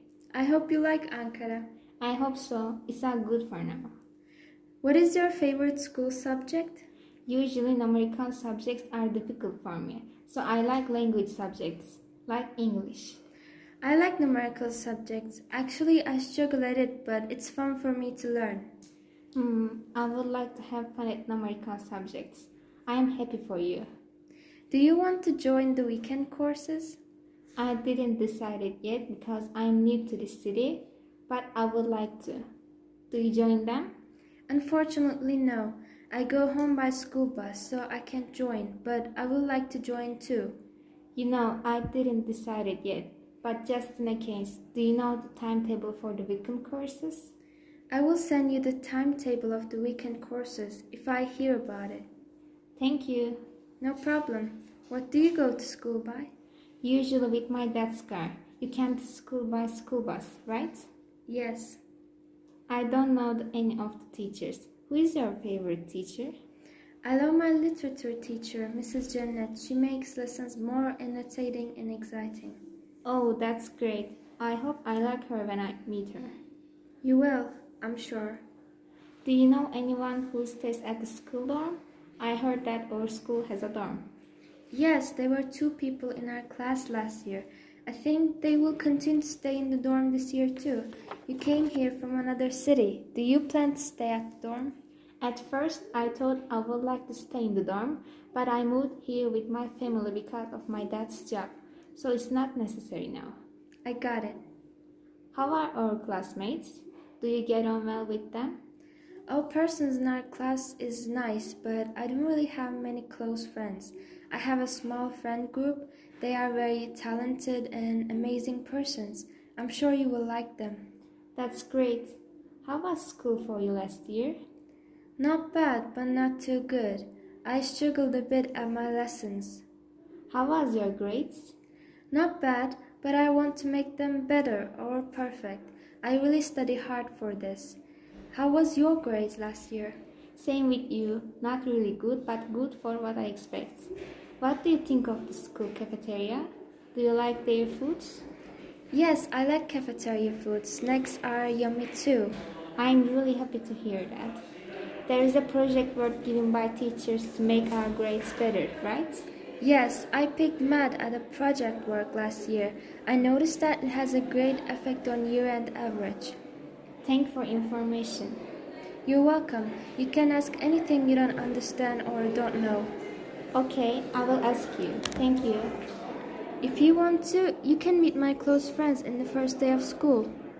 I hope you like Ankara. I hope so. It's all good for now. What is your favorite school subject? Usually numerical subjects are difficult for me, so I like language subjects, like English. I like numerical subjects. Actually, I struggle at it, but it's fun for me to learn. Hmm, I would like to have fun at numerical subjects. I am happy for you. Do you want to join the weekend courses? I didn't decide it yet because I'm new to this city, but I would like to. Do you join them? Unfortunately, no. I go home by school bus, so I can't join, but I would like to join too. You know, I didn't decide it yet, but just in a case, do you know the timetable for the weekend courses? I will send you the timetable of the weekend courses if I hear about it. Thank you. No problem. What do you go to school by? Usually with my dad's car. You come to school by school bus, right? Yes. I don't know the- any of the teachers. Who is your favorite teacher? I love my literature teacher, Mrs. Janet. She makes lessons more annotating and exciting. Oh, that's great. I hope I like her when I meet her. You will, I'm sure. Do you know anyone who stays at the school dorm? I heard that our school has a dorm. Yes, there were two people in our class last year. I think they will continue to stay in the dorm this year too. You came here from another city. Do you plan to stay at the dorm? At first, I thought I would like to stay in the dorm, but I moved here with my family because of my dad's job, so it's not necessary now. I got it. How are our classmates? Do you get on well with them? All persons in our class is nice, but I don't really have many close friends. I have a small friend group. They are very talented and amazing persons. I'm sure you will like them. That's great. How was school for you last year? Not bad, but not too good. I struggled a bit at my lessons. How was your grades? Not bad, but I want to make them better or perfect. I really study hard for this. How was your grades last year? Same with you. Not really good, but good for what I expect. What do you think of the school cafeteria? Do you like their foods? Yes, I like cafeteria food. Snacks are yummy too. I'm really happy to hear that. There is a project work given by teachers to make our grades better, right? Yes, I picked math at a project work last year. I noticed that it has a great effect on year end average. Thank for information. You're welcome. You can ask anything you don't understand or don't know. Okay, I will ask you. Thank you. If you want to, you can meet my close friends in the first day of school.